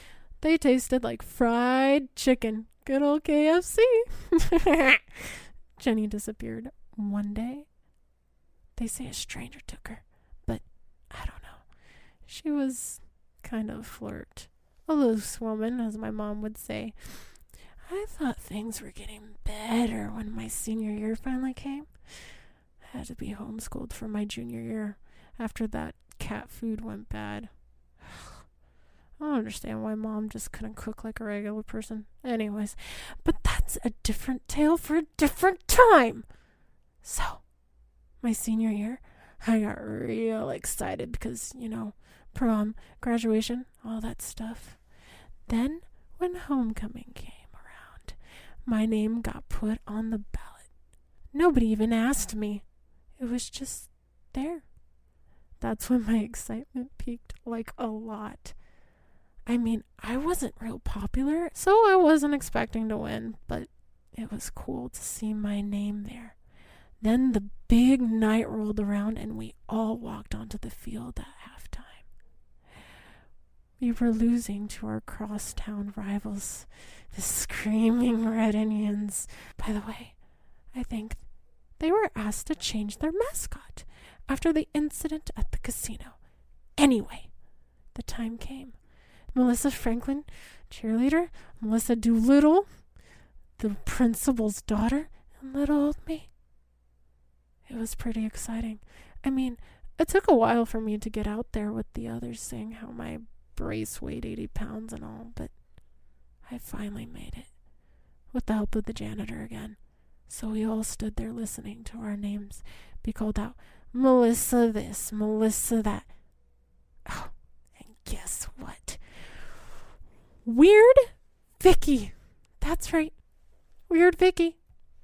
They tasted like fried chicken. Good old KFC. Jenny disappeared one day. They say a stranger took her, but I don't know. She was kind of flirt. A loose woman, as my mom would say. I thought things were getting better when my senior year finally came. I had to be homeschooled for my junior year after that cat food went bad. I don't understand why mom just couldn't cook like a regular person. Anyways, but that's a different tale for a different time. So, my senior year, I got real excited because, you know, prom, graduation, all that stuff. Then, when homecoming came around, my name got put on the ballot. Nobody even asked me, it was just there. That's when my excitement peaked like a lot. I mean, I wasn't real popular, so I wasn't expecting to win, but it was cool to see my name there. Then the big night rolled around and we all walked onto the field at halftime. We were losing to our crosstown rivals, the screaming Red Indians. By the way, I think they were asked to change their mascot after the incident at the casino. Anyway, the time came. Melissa Franklin, cheerleader, Melissa Doolittle, the principal's daughter, and little old me. It was pretty exciting. I mean, it took a while for me to get out there with the others saying how my brace weighed 80 pounds and all, but I finally made it. With the help of the janitor again. So we all stood there listening to our names be called out Melissa this, Melissa that. Oh, and guess what? Weird Vicky. That's right. Weird Vicky.